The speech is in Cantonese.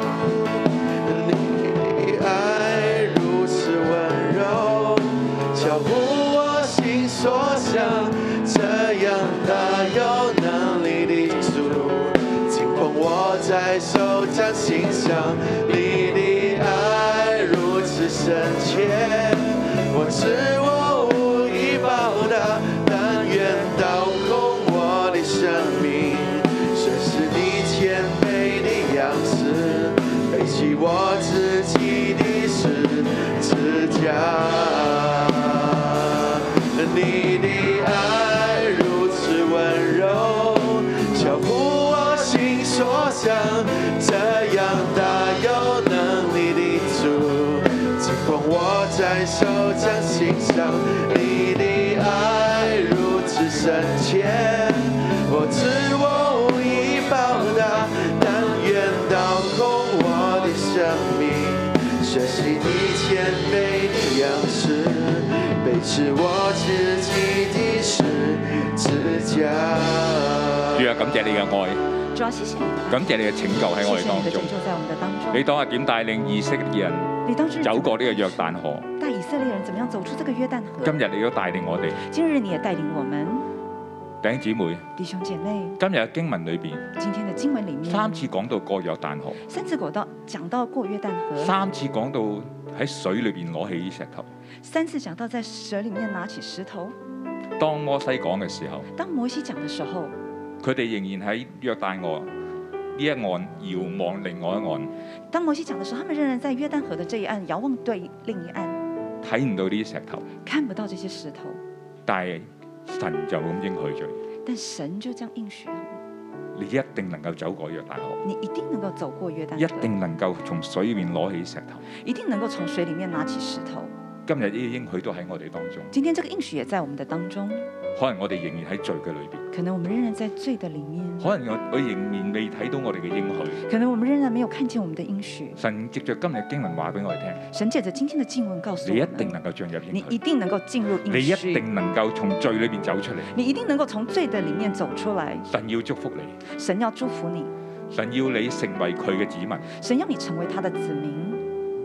你爱如此温柔，敲入我心所想，这样大有能力的主，紧捧我在手掌心上。你的爱如此深切，我知我无以报答，但愿倒空我的生命，深是你谦卑的样式。背起我自己的十字架。你的爱如此温柔，敲入我心所想，这样大有能力的主，尽管我在手掌心上，你的爱如此深切，我知我无以报答，但愿倒空我的生命，学习你谦卑的样式，背持我自己的十字架。主啊，感謝你嘅愛，主啊要谢谢你的爱，感謝你嘅拯救喺我谢谢哋你的當拯中。救在我们的当中。你當日點帶領以色列人你当时走過呢個約旦河，带以色列人怎么样走出这个约旦河？今日你都帶領我哋今日你也带领我们弟兄姊妹。弟兄姐妹，今日嘅經文裏邊今天的经文里面，三次講到過約旦河，三次果到讲到过约旦河，三次講到喺水裏邊攞起石頭。三次讲到在蛇里面拿起石頭。當摩西講嘅時候，当摩西讲的时候，佢哋仍然喺約旦岸呢一岸遙望另外一岸，当摩西讲的时候，他们仍然在约旦河的这一岸遥望对另一岸，睇唔到呢啲石頭，看不到这些石头，但係神就咁應許咗但神就这样应许了你，你一定能夠走過約旦河，你，你一定能够走过约旦河，一定能夠從水裏面攞起石頭。一定能够从水里面拿起石頭。今日呢啲應許都喺我哋當中，今天这个应许也在我们的当中，可能我哋仍然喺罪嘅裏邊，可能我们仍然在罪的里面，可能我我仍然未睇到我哋嘅應許。可能我们仍然没有看见我们的应许。神藉着今日經文話俾我哋聽，神借着今天的经文告诉我你一们，定能夠進入你應一許，定能够进入应你一许，定能夠從罪裏邊走出嚟。你一定能够从罪的里面走出来。神要祝福你，神要祝福你，神要你成為佢嘅子民，神要你成为他的子民，